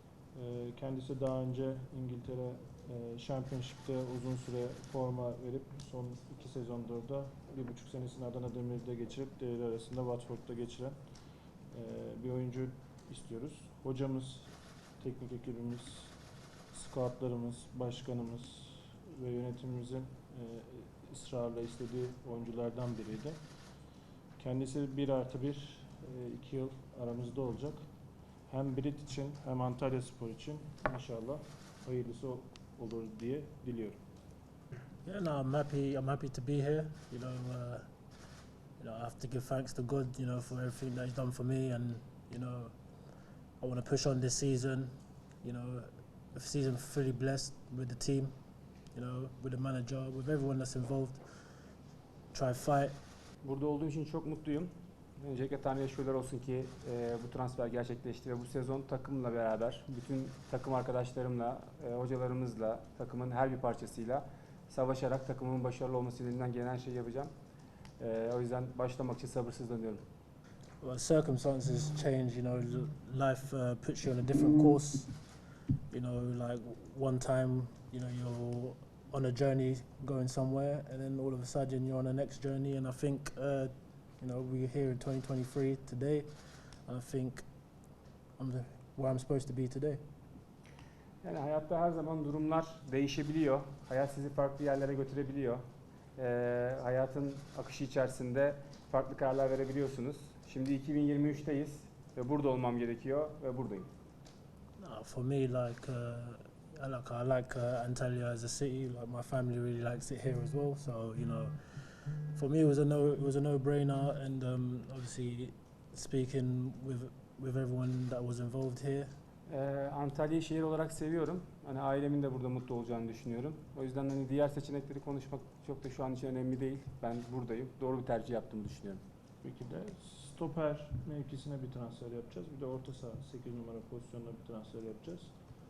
Ee, Kendisi daha önce İngiltere e, Championship'te uzun süre forma verip son iki sezondur da bir buçuk senesini Adana Demir'de geçirip devre arasında Watford'da geçiren e, bir oyuncu istiyoruz. Hocamız, teknik ekibimiz, scoutlarımız, başkanımız ve yönetimimizin e, ısrarla istediği oyunculardan biriydi. Kendisi 1 artı 1, 2 yıl aramızda olacak. Hem Brit için hem Antalya Spor için inşallah hayırlısı ol- olur diye diliyorum. Yeah, no, I'm happy. I'm happy to be here. You know, uh, you know, I have to give thanks to God, you know, for everything that He's done for me, and you know, I want to push on this season. You know, the season fully blessed with the team, you know, with the manager, with everyone that's involved. Try fight. Burada olduğum için çok mutluyum. Öncelikle Tanrı'ya şükürler olsun ki e, bu transfer gerçekleşti ve bu sezon takımla beraber, bütün takım arkadaşlarımla, e, hocalarımızla, takımın her bir parçasıyla savaşarak takımın başarılı olması için elimden gelen her şeyi yapacağım. E, o yüzden başlamak için sabırsızlanıyorum. Well, circumstances change. You know, life uh, puts you on a different course. You know, like one time, you know, you're on a journey going somewhere, and then all of a sudden you're on the next journey. And I think, uh, you know, we're here in 2023 today, and I think I'm the, where I'm supposed to be today. Yani hayatta her zaman durumlar değişebiliyor. Hayat sizi farklı yerlere götürebiliyor. E, hayatın akışı içerisinde farklı kararlar verebiliyorsunuz. Şimdi 2023'teyiz ve burada olmam gerekiyor ve buradayım. Uh, for me, like, uh, I like I like uh, Antalya as a city. Like my family really likes it here as well. So you know, for me, it was a no, it was a no-brainer. And um, obviously, speaking with with everyone that was involved here, Ee, Antalya'yı şehir olarak seviyorum. Hani ailemin de burada mutlu olacağını düşünüyorum. O yüzden hani diğer seçenekleri konuşmak çok da şu an için önemli değil. Ben buradayım. Doğru bir tercih yaptığımı düşünüyorum. Peki de stoper mevkisine bir transfer yapacağız. Bir de orta saha 8 numara pozisyonuna bir transfer yapacağız.